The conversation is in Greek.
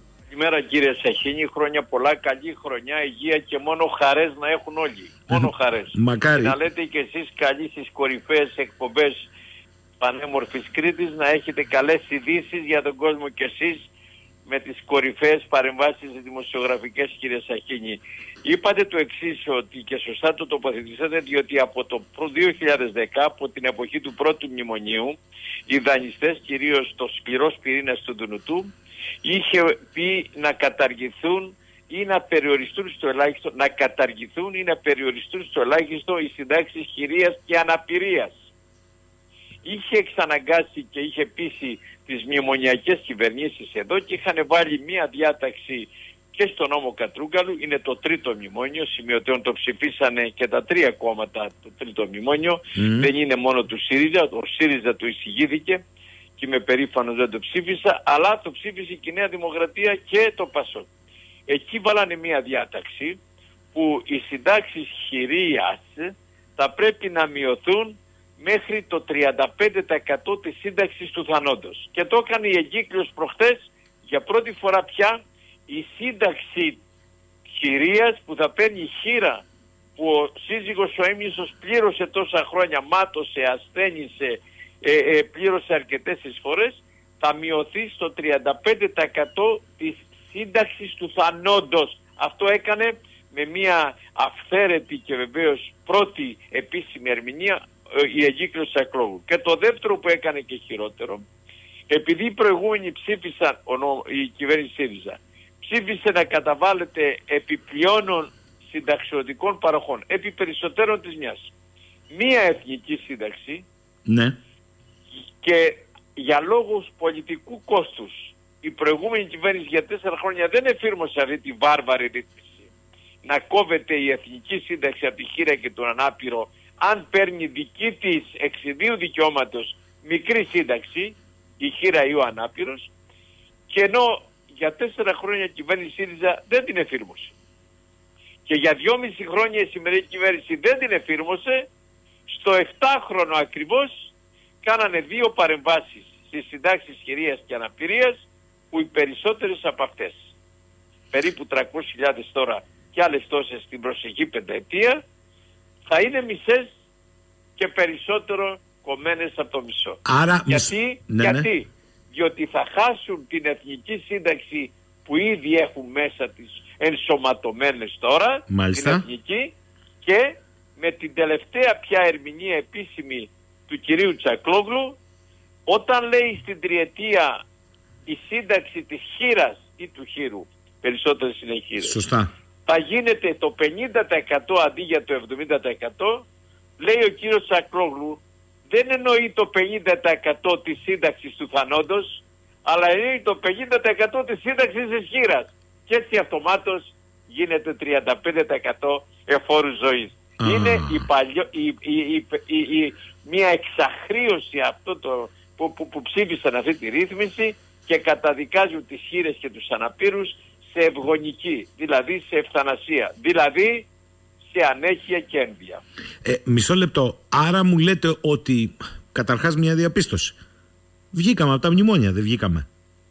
Καλημέρα κύριε Σαχίνη, χρόνια πολλά, καλή χρονιά, υγεία και μόνο χαρές να έχουν όλοι. Μόνο χαρές. Μακάρι. Να λέτε και εσείς καλοί στις κορυφαίες εκπομπές πανέμορφης Κρήτης, να έχετε καλές ειδήσεις για τον κόσμο και εσείς με τις κορυφαίες παρεμβάσεις δημοσιογραφικές κύριε Σαχίνη. Είπατε το εξής ότι και σωστά το τοποθετήσατε διότι από το 2010, από την εποχή του πρώτου μνημονίου, οι δανειστές, κυρίως το σκληρός πυρήνας του Δουνουτού, είχε πει να καταργηθούν ή να περιοριστούν στο ελάχιστο, να καταργηθούν ή να περιοριστούν στο ελάχιστο οι συντάξεις χειρίας και αναπηρίας. Είχε εξαναγκάσει και είχε πείσει τις μνημονιακές κυβερνήσεις εδώ και είχαν βάλει μία διάταξη και στο νόμο Κατρούγκαλου, είναι το τρίτο μνημόνιο, σημειωτέων το ψηφίσανε και τα τρία κόμματα το τρίτο μνημόνιο, δεν είναι μόνο του ΣΥΡΙΖΑ, ο ΣΥΡΙΖΑ του εισηγήθηκε και είμαι περήφανος δεν το ψήφισα, αλλά το ψήφισε και η Νέα Δημοκρατία και το ΠΑΣΟ. Εκεί βάλανε μια διάταξη που οι συντάξεις χειρίας θα πρέπει να μειωθούν μέχρι το 35% της σύνταξης του θανόντος. Και το έκανε η εγκύκλειος προχτές για πρώτη φορά πια η σύνταξη χειρίας που θα παίρνει χείρα που ο σύζυγος ο έμνησος πλήρωσε τόσα χρόνια, μάτωσε, ασθένησε, ε, ε, πλήρωσε αρκετές εισφορές, θα μειωθεί στο 35% της σύνταξης του θανόντος. Αυτό έκανε με μια αυθαίρετη και βεβαίως πρώτη επίσημη ερμηνεία ε, η εγκύκλωση Ακλόγου. Και το δεύτερο που έκανε και χειρότερο, επειδή οι προηγούμενοι ψήφισαν η κυβέρνηση ΣΥΡΙΖΑ, ψήφισε να καταβάλλεται επιπλέον συνταξιωτικών παροχών, επί περισσότερων της μιας. Μία εθνική σύνταξη ναι. και για λόγους πολιτικού κόστους η προηγούμενη κυβέρνηση για τέσσερα χρόνια δεν εφήρμοσε αυτή τη βάρβαρη ρύθμιση να κόβεται η εθνική σύνταξη από τη χείρα και τον ανάπηρο αν παίρνει δική της εξιδίου δικαιώματος μικρή σύνταξη η χείρα ή ο ανάπηρος και ενώ για τέσσερα χρόνια η κυβέρνηση ΣΥΡΙΖΑ δεν την εφήρμοσε. Και για δυόμιση χρόνια η σημερινή κυβέρνηση δεν την εφήρμοσε, στο 7χρονο ακριβώς κάνανε δύο παρεμβάσεις στις συντάξεις χειρίας και αναπηρίας που οι περισσότερες από αυτές, περίπου 300.000 τώρα και άλλες τόσες στην προσεχή πενταετία, θα είναι μισές και περισσότερο κομμένες από το μισό. Άρα, γιατί, ναι, ναι. γιατί; Διότι θα χάσουν την εθνική σύνταξη που ήδη έχουν μέσα τις ενσωματωμένες τώρα, Μάλιστα. την εθνική και με την τελευταία πια ερμηνεία επίσημη του κυρίου Τσακλόγλου όταν λέει στην τριετία η σύνταξη της χείρας ή του χείρου, περισσότερες είναι χείρες, Σωστά. Θα γίνεται το 50% αντί για το 70% λέει ο κύριος Τσακλόγλου δεν εννοεί το 50% της σύνταξης του θανόντος, αλλά εννοεί το 50% της σύνταξης της χείρας. Και έτσι αυτομάτως γίνεται 35% εφόρου ζωής. Είναι η παλιό, η, η, μια εξαχρίωση αυτό το, που, που, που ψήφισαν αυτή τη ρύθμιση και καταδικάζουν τις χείρες και τους αναπήρους σε ευγονική, δηλαδή σε ευθανασία. Δηλαδή και ανέχεια και ένδια. Ε, μισό λεπτό. Άρα μου λέτε ότι καταρχάς μια διαπίστωση. Βγήκαμε από τα μνημόνια, δεν βγήκαμε.